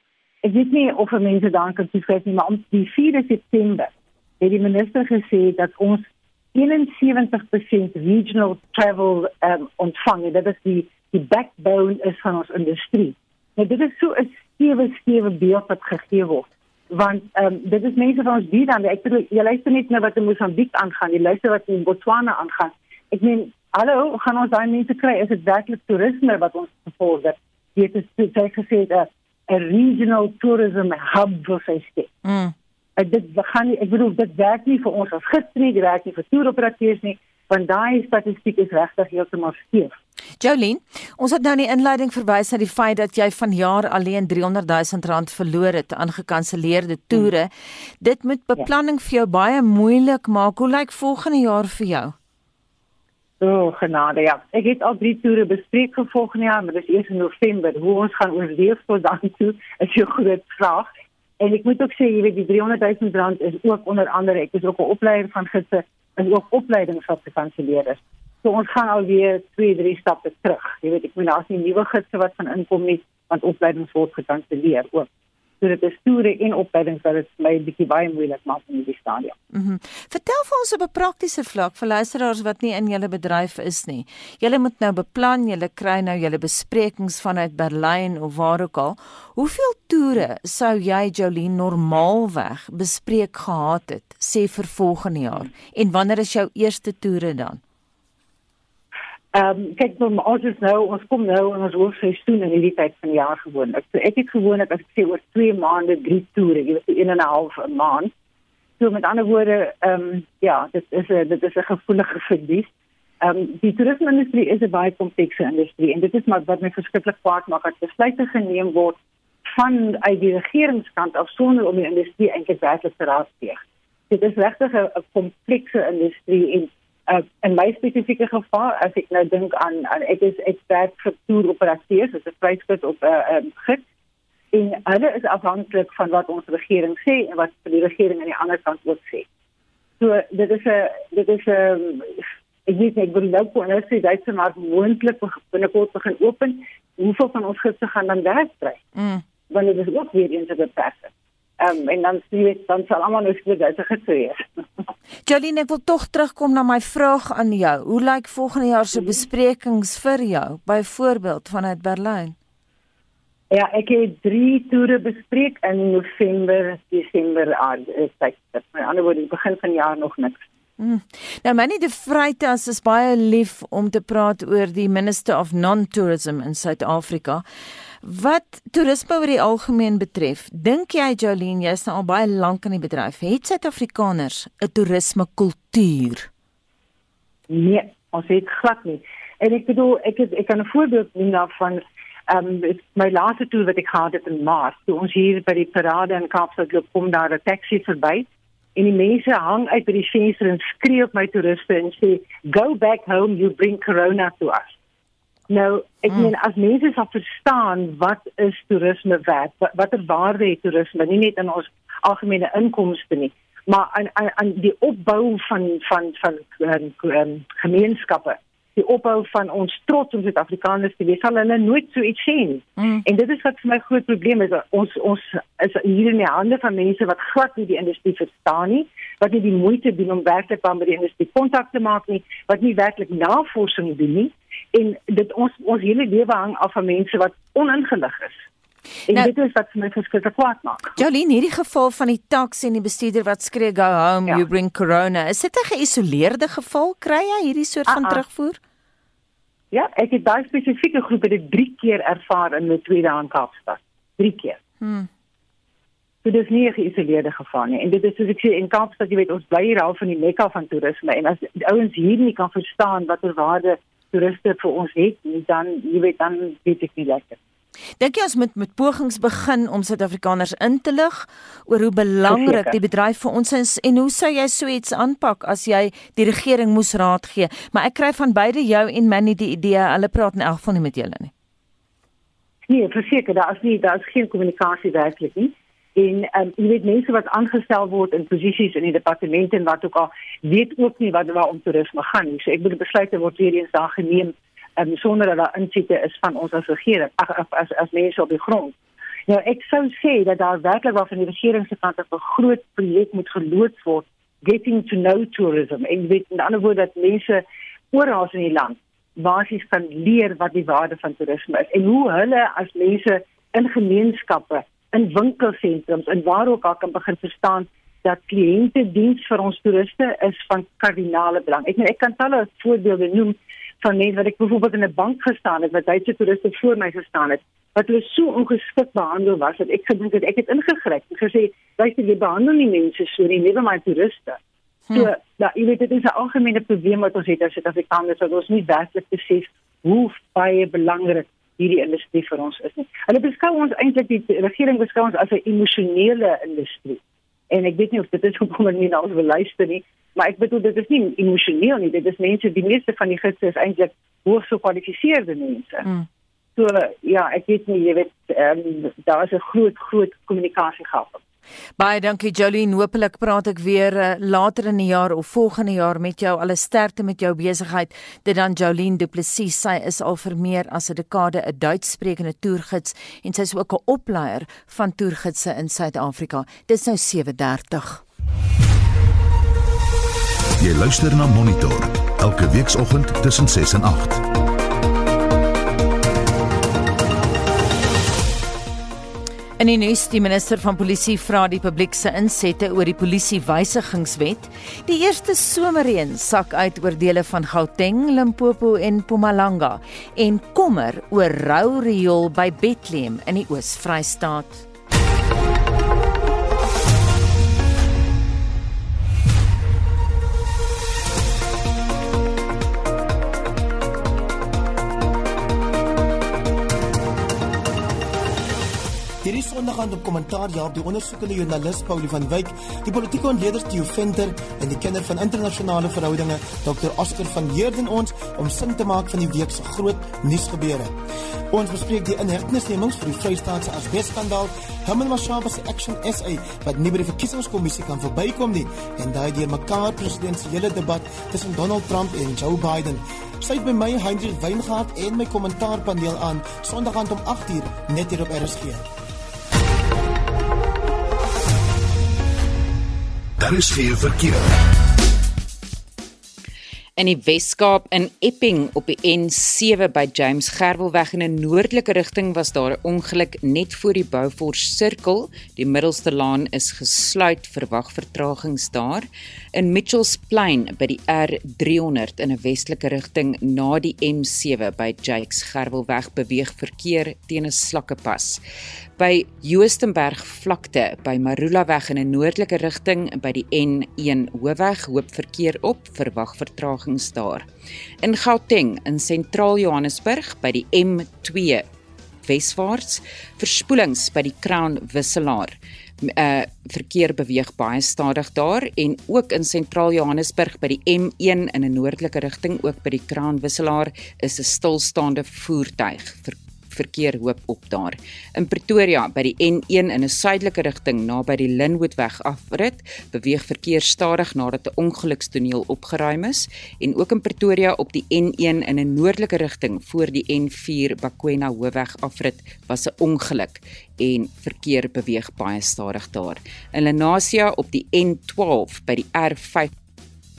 Ek weet nie of mense dan kan sê nie, maar om die 4 September het die minister gesê dat ons 71% regional travel um, ontvang. Dit is die die backbone is van ons industrie. Nou dit is so 'n stewe stewe beeld wat gegee word. Want ehm um, dit is mense van ons hier dan ek bedoel jy luister net na wat in Mosambiek aangaan, jy luister wat in Botswana aangaan. Ek meen hallo, gaan ons daai mense kry? Is dit werklik toerisme wat ons bevorder? Dit is sê gesê 'n 'n regional tourism hub vir sê. Mm. Dit gaan nie, ek bedoel dit werk nie vir ons as gids nie, dit werk nie vir toeroperateurs nie, want daai statistiek is regtig heeltemal skeef. Jolien, ons het nou in die inleiding verwys na die feit dat jy vanjaar alleen 300 000 rand verloor het aan gekanselleerde toere. Hmm. Dit moet beplanning ja. vir jou baie moeilik maak. Hoe lyk volgende jaar vir jou? O, oh, genade ja. Ek het al drie toere bespreek vir volgende jaar, maar dis eers in November. Hoe ons gaan oorleef tot dan toe is 'n groot vraag. En ek moet ook sê, jy weet, die 300 000 rand is ook onder andere, ek is ook 'n opleier van gidse en ook opleiding vir vakansieleerders. So ons gaan alweer 2, 3 stappe terug. Jy weet, ek moet nou as nie nuwe gidse wat van inkom nie, want opleidings word gekanselleer ook. So dit is toere en opleidings wat dit my 'n bietjie baie moeilik maak in die stadium. Mhm. Mm Vertel vir ons op 'n praktiese vlak vir luisteraars wat nie in julle bedryf is nie. Julle moet nou beplan, julle kry nou julle besprekings vanuit Berlyn of waar ook al. Hoeveel toere sou jy Jolien normaalweg bespreek gehad het sê vir volgende jaar? En wanneer is jou eerste toere dan? Ehm um, kyk nou ons is nou ons kom nou in ons hoogseisoen in hierdie tyd van die jaar gewoonlik. So ek het gewoonlik as ek sê oor 2 maande drie toere, jy weet 1 en 'n half 'n maand. So met ander woorde, ehm um, ja, dit is 'n dit is 'n gevoelige verlies. Ehm um, die toerisme-industrie is 'n baie komplekse industrie en dit is maar wat my verskriklik kwaad maak dat besluite geneem word van uit die regeringskant af sonder om die industrie eintlik werklik te raadpleeg. Dit is regtig 'n komplekse industrie en uh, in my spesifieke geval as ek nou dink aan, aan ek is ek werk vir toer operateurs as 'n vryskut op 'n uh, um, gids en hulle is afhanklik van wat ons regering sê en wat die regering aan die ander kant ook sê. So dit is 'n dit is 'n ek weet ek wil nou kon nou sê dit maar moontlik binnekort begin open. Hoeveel van ons gidse gaan dan werk kry? Mm. Want dit is ook weer eens 'n beperking. Ehm um, en dan sien jy dan sal almal nou uit gekry het. Jolene, ek wil tog terugkom na my vraag aan jou. Hoe lyk volgende jaar se besprekings vir jou, byvoorbeeld vanuit Berlyn? Ja, ek het 3 toere bespreek in November, Desember aan eh, tyd. Met ander woorde, begin van die jaar nog niks. Hmm. Nou Manny de Vreitas is baie lief om te praat oor die Minister of Non-Tourism in Suid-Afrika. Wat toerisme oor die algemeen betref, dink jy Jolene, jy's nou al baie lank in die bedryf, het Suid-Afrikaners 'n toerisme kultuur? Nee, ons het glad nie. En ek bedoel, ek het, ek kan 'n voorbeeld noem daarvan ehm um, my laaste toer wat ek gehad het in Maart, toe ons hier by die parade in Kaapstad loop, kom daar 'n taxi verby en die mense hang uit by die venster en skree op my toeriste en sê, "Go back home, you bring corona to us." Nou, ek mm. meen as mense sal verstaan wat is toerisme werd, watter waarde het toerisme nie net in ons algemene inkomste nie, maar aan aan, aan die opbou van van van, van, van gemeenskappe, die opbou van ons trots om Suid-Afrikaners te wees, sal hulle nooit so iets sien. Mm. En dit is wat vir my groot probleem is, ons ons is hier in die hande van mense wat glad nie die industrie verstaan nie, wat nie die moeite doen om werklik aan by die industrie kontak te maak nie, wat nie werklik navorsing doen nie en dit ons ons hele lewe hang af van mense wat oningelig is. En nou, dit is wat my verskriklik kwaad maak. Jolien, hierdie geval van die taxi en die bestuurder wat skree go home, ja. you bring corona. Is dit 'n geïsoleerde geval? Kry jy hierdie soort van uh -uh. terugvoer? Ja, ek het daai spesifieke groep het 3 keer ervaar in my tweede aan Kaapstad. 3 keer. Hmm. So dit is nie 'n geïsoleerde geval nie. En dit is soos ek sê in Kaapstad, jy weet, ons bly hier al van die mekka van toerisme en as ouens hier nie kan verstaan watter waarde toeriste vir ons het, dan jy weet dan weet ek nie lekker. Dink jy ons moet met pogings begin om Suid-Afrikaners in te lig oor hoe belangrik die bedryf vir ons is en hoe sou jy so iets aanpak as jy die regering moes raad gee? Maar ek kry van beide jou en Manny die idee, hulle praat in elk geval nie met julle nie. Nee, verseker, daar is nie daar is geen kommunikasie werklik nie en um, jy weet mense wat aangestel word in posisies in die departement en wat ook al weet ook nie wat waar om toerisme gaan nie. So ek moet besluite word weer eens daar geneem um, sonder dat daar insiete is van ons as regering ag as as mense op die grond. Nou ek sou sê dat daar werklik wel van die regering se kant af 'n groot projek moet geloods word getting to know tourism en weet in ander woorde dat mense oral in die land basies kan leer wat die waarde van toerisme is en hoe hulle as mense in gemeenskappe in winkelsentrums en waar ook al kan begin verstaan dat kliëntediens vir ons toeriste is van kardinale belang. Ek meen ek kan talle voorbeelde noem van mense wat ek byvoorbeeld in 'n bank gestaan het wat Duitse toeriste voor my gestaan het wat hulle so ongeskik behandel was dat ek gedink het ek het ingegryp en gesê luister jy behandel nie mense so nie, never mind toeriste. So, hm. nou, jy weet dit is 'n algemene probleem wat ons het as Suid-Afrikaners dat ons nie werklik besef hoe baie belangrik hierdie industrie vir ons is nie. Hulle beskou ons eintlik die regering beskou ons as 'n emosionele industrie. En ek weet nie of dit is hoekom hulle nie na ons wil luister nie, maar ek bedoel dit is nie emosioneel nie, dit is mense, die meeste van die gidse is eintlik hoogs gekwalifiseerde mense. Mm. So ja, ek weet nie, jy weet, um, daar is 'n groot groot kommunikasiegap. Baie dankie Jolene. Hoopelik praat ek weer uh, later in die jaar of volgende jaar met jou. Alle sterkte met jou besigheid. Dit dan Jolene Du Plessis. Sy is al vir meer as 'n dekade 'n Duitssprekende toergids en sy is ook 'n opleier van toergidse in Suid-Afrika. Dis nou 7:30. Jy luister na Monitor elke weekoggend tussen 6 en 8. In die nuus, die minister van polisie vra die publiek se insette oor die polisiewysigingswet. Die eerste somerreën sak uit oor dele van Gauteng, Limpopo en Mpumalanga en kommer oor rou riool by Bethlehem in die Oos-Vrystaat. Aan op kommentaar ja op die ondersoekende joernalis Paulie van Wyk, die politieke ontleder Theo Venter en die kenner van internasionale verhoudinge Dr. Oscar van Heerden ons om sin te maak van die week se groot nuusgebeure. Ons bespreek die inhegtenisnemings vir die Vrystaatse asbesskandaal, Herman Mashaba se Action SA wat nie by die verkiesingskommissie kan verbykom nie en daai deur mekaar presidentsiële debat tussen Donald Trump en Joe Biden. Sy het by my Hendrik Weingart en my kommentaarpaneel aan Sondag aand om 8uur net hier op RSG. Daar is geen verkeer. In die Wes-Kaap in Epping op die N7 by James Gerwelweg in 'n noordelike rigting was daar 'n ongeluk net voor die Beaufort Sirkel. Die middelste laan is gesluit, verwag vertragings daar. In Mitchells Plain by die R300 in 'n westelike rigting na die M7 by Jakes Gerwelweg beweeg verkeer teen 'n slakkepas by Joostenberg vlakte by Marula weg in 'n noordelike rigting by die N1 hoofweg hoop verkeer op verwag vertragings daar. In Gauteng in sentraal Johannesburg by die M2 weswaarts verspoelings by die Crown wisselaar. Uh verkeer beweeg baie stadig daar en ook in sentraal Johannesburg by die M1 in 'n noordelike rigting ook by die Crown wisselaar is 'n stilstaande voertuig. Ver verkeer hoop op daar. In Pretoria by die N1 in 'n suidelike rigting naby die Linwoodweg afrit, beweeg verkeer stadig nadat 'n ongelukstoneel opgeruim is en ook in Pretoria op die N1 in 'n noordelike rigting voor die N4 Bakwena hoofweg afrit was 'n ongeluk en verkeer beweeg baie stadig daar. In Lenasia op die N12 by die R5